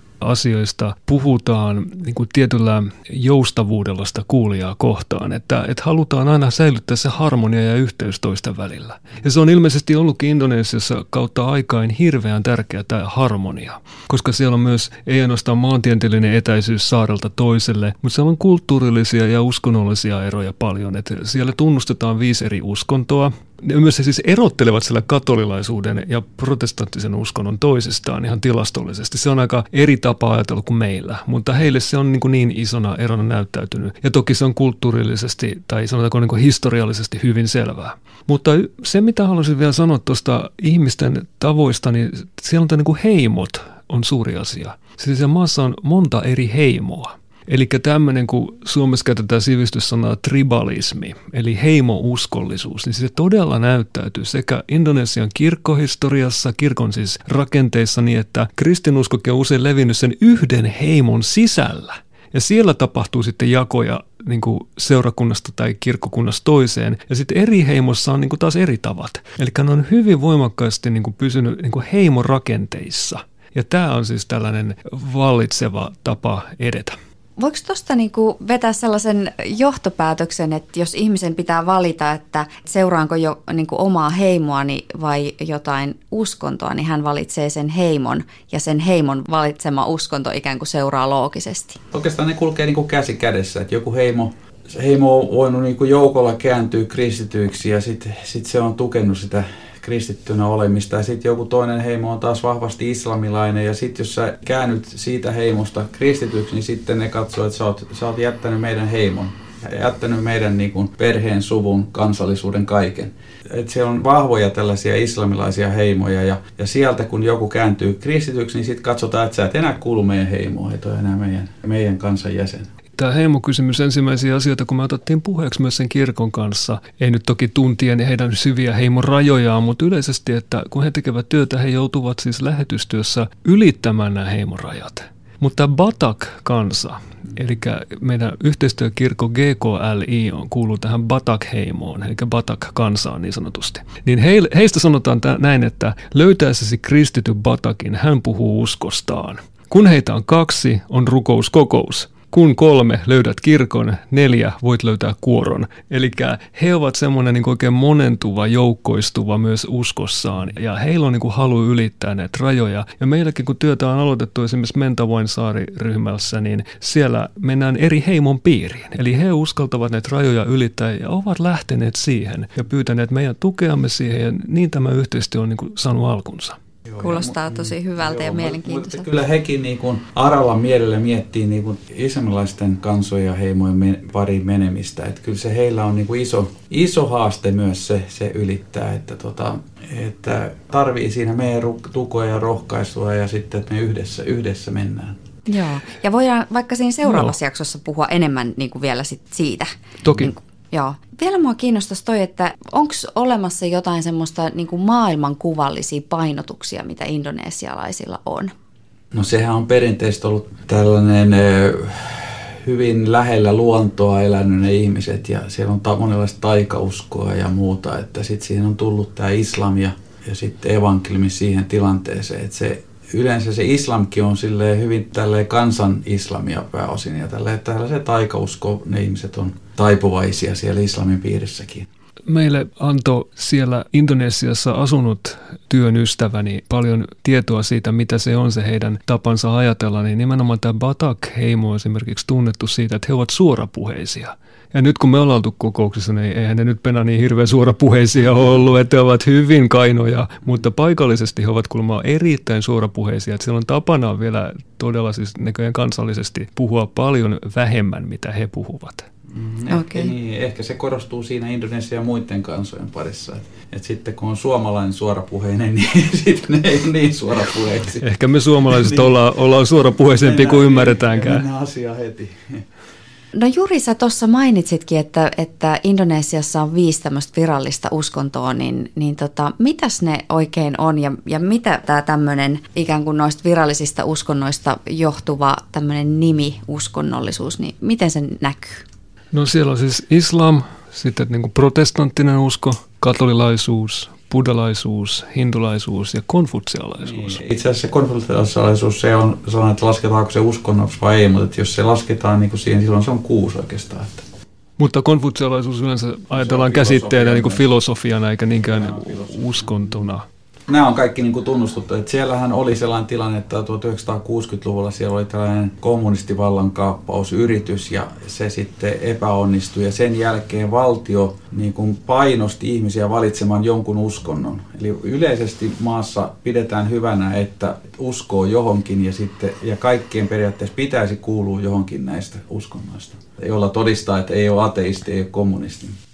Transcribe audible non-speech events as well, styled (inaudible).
asioista puhutaan niin kuin tietyllä joustavuudella sitä kuulijaa kohtaan, että, että halutaan aina säilyttää se harmonia ja yhteys toisten välillä. Ja se on ilmeisesti ollutkin Indonesiassa kautta aikain hirveän tärkeä tämä harmonia, koska siellä on myös ei ainoastaan maantieteellinen etäisyys saarelta toiselle, mutta siellä on kulttuurillisia ja uskonnollisia eroja paljon. Että siellä tunnustetaan viisi eri uskontoa, Ne myös siis erottelevat sillä katolilaisuuden ja protestanttisen uskonnon toisistaan ihan tilastollisesti. Se on aika eri tapa ajatella kuin meillä, mutta heille se on niin, kuin niin isona erona näyttäytynyt. Ja toki se on kulttuurillisesti tai sanotaanko niin kuin historiallisesti hyvin selvää. Mutta se, mitä haluaisin vielä sanoa tuosta ihmisten tavoista, niin siellä on tämä niin kuin heimot on suuri asia. Siis maassa on monta eri heimoa. Eli tämmöinen, kun Suomessa käytetään sivistyssanaa tribalismi, eli heimouskollisuus, niin se todella näyttäytyy sekä Indonesian kirkkohistoriassa, kirkon siis rakenteissa niin, että kristinuskokin on usein levinnyt sen yhden heimon sisällä. Ja siellä tapahtuu sitten jakoja niin kuin seurakunnasta tai kirkkokunnasta toiseen. Ja sitten eri heimossa on niin kuin taas eri tavat. Eli ne on hyvin voimakkaasti niin kuin pysynyt niin kuin heimorakenteissa. Ja tämä on siis tällainen vallitseva tapa edetä. Voiko tuosta niinku vetää sellaisen johtopäätöksen, että jos ihmisen pitää valita, että seuraanko jo niinku omaa heimoani vai jotain uskontoa, niin hän valitsee sen heimon ja sen heimon valitsema uskonto ikään kuin seuraa loogisesti? Oikeastaan ne kulkee niinku käsi kädessä, että joku heimo heimo on voinut niin joukolla kääntyä kristityiksi ja sitten sit se on tukenut sitä kristittynä olemista. Ja sitten joku toinen heimo on taas vahvasti islamilainen. Ja sitten jos sä käännyt siitä heimosta kristityksi, niin sitten ne katsoo, että sä oot, sä oot jättänyt meidän heimon. Ja jättänyt meidän niin kuin perheen, suvun, kansallisuuden kaiken. Et se on vahvoja tällaisia islamilaisia heimoja. Ja, ja sieltä kun joku kääntyy kristityksi, niin sitten katsotaan, että sä et enää kuulu meidän heimoon, et ole enää meidän, meidän kansan jäsen tämä heimokysymys ensimmäisiä asioita, kun me otettiin puheeksi myös sen kirkon kanssa. Ei nyt toki tuntien heidän syviä heimon rajojaan, mutta yleisesti, että kun he tekevät työtä, he joutuvat siis lähetystyössä ylittämään nämä heimorajat. Mutta Batak-kansa, eli meidän yhteistyökirkko GKLI on, kuuluu tähän Batak-heimoon, eli Batak-kansaan niin sanotusti. Niin heistä sanotaan näin, että löytäessäsi kristity Batakin, hän puhuu uskostaan. Kun heitä on kaksi, on rukouskokous. Kun kolme löydät kirkon, neljä voit löytää kuoron. Eli he ovat semmoinen niin oikein monentuva, joukkoistuva myös uskossaan. Ja heillä on niin kuin halu ylittää näitä rajoja. Ja meilläkin kun työtä on aloitettu esimerkiksi Mentavoin saariryhmässä, niin siellä mennään eri heimon piiriin. Eli he uskaltavat näitä rajoja ylittää ja ovat lähteneet siihen ja pyytäneet meidän tukeamme siihen. Ja niin tämä yhteistyö on niin kuin saanut alkunsa. Kuulostaa tosi hyvältä joo, ja mielenkiintoiselta. Kyllä hekin niin kuin aralla mielellä miettii niin kuin islamilaisten kansojen ja heimojen men, pariin menemistä. Että kyllä se heillä on niin kuin iso, iso haaste myös se, se ylittää, että, tota, että tarvii siinä meidän tukoa ja rohkaisua ja sitten, että me yhdessä, yhdessä mennään. Joo, ja voidaan vaikka siinä seuraavassa Joo. jaksossa puhua enemmän niin kuin vielä sit siitä. Toki. Niin kuin, Joo. Vielä mua kiinnostaisi toi, että onko olemassa jotain semmoista niin kuin maailmankuvallisia painotuksia, mitä indonesialaisilla on? No sehän on perinteisesti ollut tällainen hyvin lähellä luontoa elänyt ne ihmiset ja siellä on ta- monenlaista taikauskoa ja muuta, että sitten siihen on tullut tämä islam ja, ja sitten evankeliumi siihen tilanteeseen, että se yleensä se islamkin on hyvin tälleen kansan islamia pääosin ja tälleen, tällaisen taikausko ne ihmiset on taipuvaisia siellä islamin piirissäkin. Meille antoi siellä Indonesiassa asunut työn ystäväni paljon tietoa siitä, mitä se on se heidän tapansa ajatella, niin nimenomaan tämä Batak-heimo on esimerkiksi tunnettu siitä, että he ovat suorapuheisia – ja nyt kun me ollaan oltu kokouksissa, niin eihän ne nyt penä niin hirveän suorapuheisia ollut, että he ovat hyvin kainoja, mutta paikallisesti he ovat kuulemma erittäin suorapuheisia. Että siellä on tapana vielä todella siis näköjään kansallisesti puhua paljon vähemmän, mitä he puhuvat. Mm, ehkä, okay. niin, ehkä se korostuu siinä Indonesian ja muiden kansojen parissa. Et, et sitten kun on suomalainen suorapuheinen, (laughs) niin sitten ne ei ole niin suorapuheisia. Ehkä me suomalaiset niin. ollaan, ollaan suorapuheisempi kuin ymmärretäänkään. Mennään asia heti. No Juri, sä tuossa mainitsitkin, että, että Indonesiassa on viisi tämmöistä virallista uskontoa, niin, niin tota, mitäs ne oikein on ja, ja mitä tämä tämmöinen ikään kuin noista virallisista uskonnoista johtuva tämmöinen nimi, uskonnollisuus, niin miten se näkyy? No siellä on siis islam, sitten niin kuin protestanttinen usko, katolilaisuus, buddhalaisuus, hindulaisuus ja konfutsialaisuus. Niin, itse asiassa se konfutsialaisuus se on sellainen, että lasketaanko se uskonnoksi vai ei, mutta jos se lasketaan niin kuin siihen, silloin se on kuusi oikeastaan. Että. Mutta konfutsialaisuus yleensä ajatellaan käsitteenä niin kuin filosofiana eikä niinkään uskontona. Nämä on kaikki niin kuin tunnustuttu. Että siellähän oli sellainen tilanne, että 1960-luvulla siellä oli tällainen kommunistivallankaappausyritys ja se sitten epäonnistui. Ja sen jälkeen valtio niin kuin painosti ihmisiä valitsemaan jonkun uskonnon. Eli yleisesti maassa pidetään hyvänä, että uskoo johonkin ja, sitten, ja kaikkien periaatteessa pitäisi kuulua johonkin näistä uskonnoista, jolla todistaa, että ei ole ateisti, ei ole kommunisti.